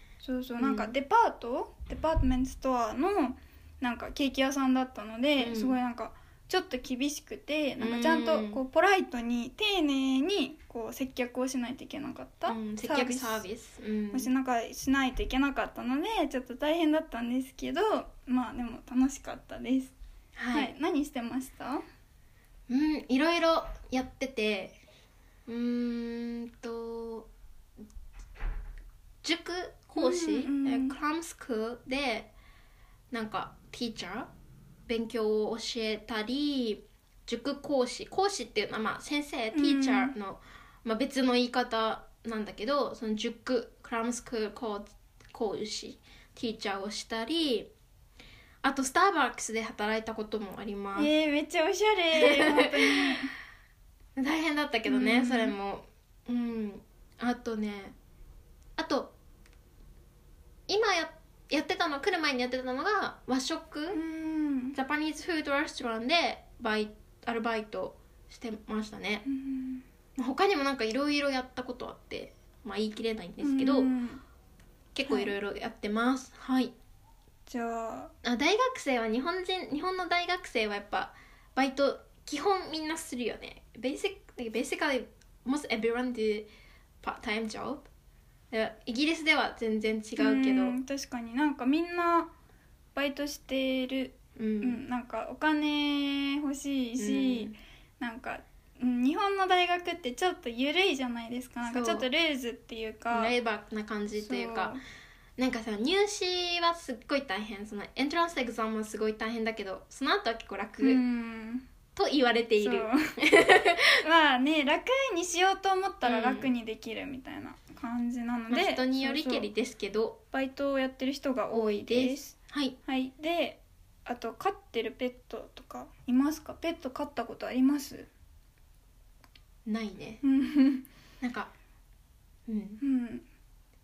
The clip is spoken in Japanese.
そうそううんなんかデパート、デパートメントストアのなんかケーキ屋さんだったので、うんすごいなんかちょっと厳しくてなんうかんちゃんとこうポライトに丁寧にこう接客をしないといけなかった、うん、接客サービスうんもしなんかしないといけなかったのでちょっと大変だったんですけどまあでも楽しかったです、はい、何してましたうんいろいろやっててうーんと塾講師、うんうんうんえクラムスクールでなんかティーチャー勉強を教えたり塾講師講師っていうのは、まあ、先生ティーチャーの、まあ、別の言い方なんだけどその塾クラムスクール講講師ティーチャーをしたりあとスターバックスで働いたこともあります。えー、めっちゃおしゃれ本 当に大変だったけどね、うんそれもうんあとねあと今ややってたの来る前にやってたのが和食、うんジャパニーズフードレストランでバイアルバイトしてましたねうん他にもなんかいろいろやったことあってまあ言い切れないんですけど、うん結構いろいろやってますはい、じゃああ大学生は日本人日本の大学生はやっぱバイト基本みんなするよね basic basically most everyone do part time job でイギリスでは全然違うけどん確かになんかみんなバイトしてる、ううんんなんかお金欲しいし、なんか、うん、日本の大学ってちょっと緩いじゃないですかなんかちそうょっとルーズっていうかライバーな感じというかなんかさ入試はすっごい大変そのエントランスエグザムはすごい大変だけどその後は結構楽、そううんと言われていそうる まあね楽にしようと思ったら楽にできるみたいな感じなのまあで、人によりけそうりそうですけどバイトをやってる人が多いですはいはいであと飼ってるペットとかいますかペット飼ったことありますないねうんなんかうんうん